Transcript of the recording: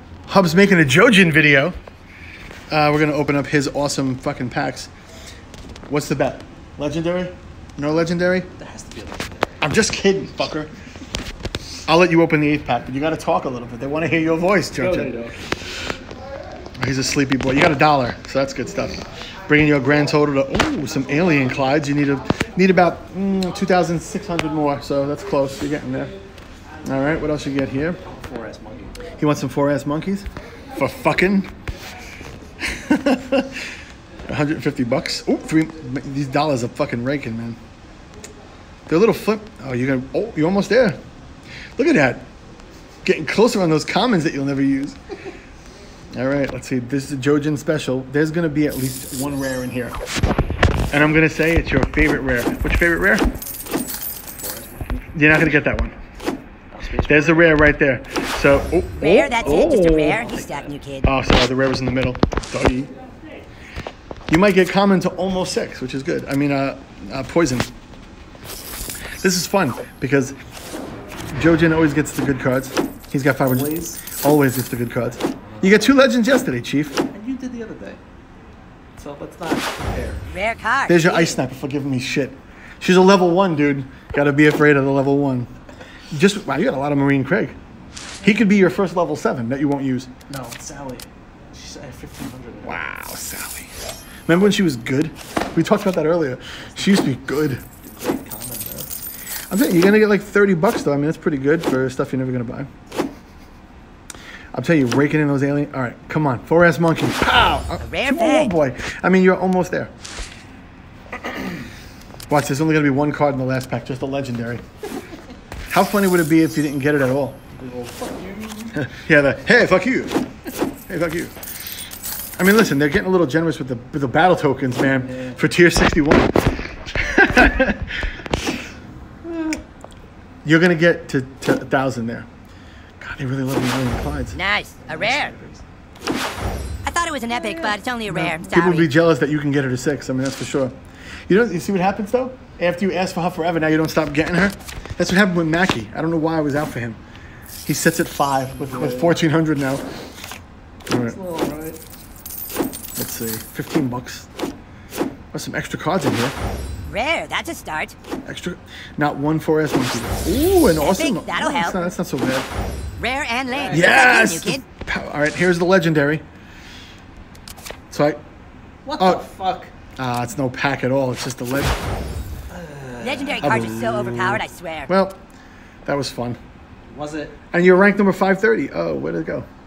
Hub's making a Jojen video. Uh, we're gonna open up his awesome fucking packs. What's the bet? Legendary? No legendary? There has to be a legendary. I'm just kidding, fucker. I'll let you open the eighth pack, but you gotta talk a little bit. They want to hear your voice, No, Jojen. don't. He's a sleepy boy. You got a dollar, so that's good stuff. Bringing your grand total to oh some alien Clydes. You need a need about mm, two thousand six hundred more, so that's close. You're getting there. All right, what else you get here? Four ass monkey. He wants some four ass monkeys for fucking 150 bucks. Oh, three. These dollars are fucking raking, man. They're a little flip. Oh, you're gonna. Oh, you're almost there. Look at that. Getting closer on those commons that you'll never use. All right, let's see. This is a Jojen special. There's gonna be at least one rare in here, and I'm gonna say it's your favorite rare. What's your favorite rare? You're not gonna get that one. Oh, space There's the rare right there. So oh, Rare, oh, that's it, just a oh. rare. You stack new kid. Oh, sorry, the rare was in the middle. Doggy. You might get common to almost six, which is good. I mean, uh, uh, poison. This is fun because Jojen always gets the good cards. He's got 500. Always? Always gets the good cards. You got two legends yesterday, Chief. And you did the other day. So let's not compare. Rare card. There's your ice sniper for giving me shit. She's a level one, dude. Gotta be afraid of the level one. Just wow, you got a lot of Marine Craig. He could be your first level seven that you won't use. No, it's Sally. She's at 1500. Wow, Sally. Remember when she was good? We talked about that earlier. She used to be good. Great comment, bro. I'm saying you're gonna get like 30 bucks though. I mean, that's pretty good for stuff you're never gonna buy. I'm telling you, raking in those alien. All right, come on, four ass monkey. Pow! Uh, rare two more, bag. boy. I mean, you're almost there. Watch, there's only gonna be one card in the last pack, just a legendary. How funny would it be if you didn't get it at all? Big fuck you. Yeah, the hey, fuck you. Hey, fuck you. I mean, listen, they're getting a little generous with the with the battle tokens, man, Yeah. for tier 61. You're gonna get to, to a thousand there. God, they really love these William Clydes. Nice. A rare. Thought it was an epic, but it's only a rare. People would be jealous that you can get her to six. I mean, that's for sure. You know, you see what happens though? After you ask for her forever, now you don't stop getting her. That's what happened with Mackie. I don't know why I was out for him. He sits at five with, with 1400 now. All right. All right. Let's see, 15 bucks. There's some extra cards in here. Rare. That's a start. Extra, not one 4S monkey. Ooh, an awesome. that'll oh, that's help. Not, that's not so bad. Rare and land. Yes! All right, here's the legendary. So I, What Oh. the fuck? ah, it's no pack at all. It's just a leg. Legendary uh, cards are so um, overpowered, I swear. Well, that was fun. Was it? And you're ranked number 530. Oh, where did it go?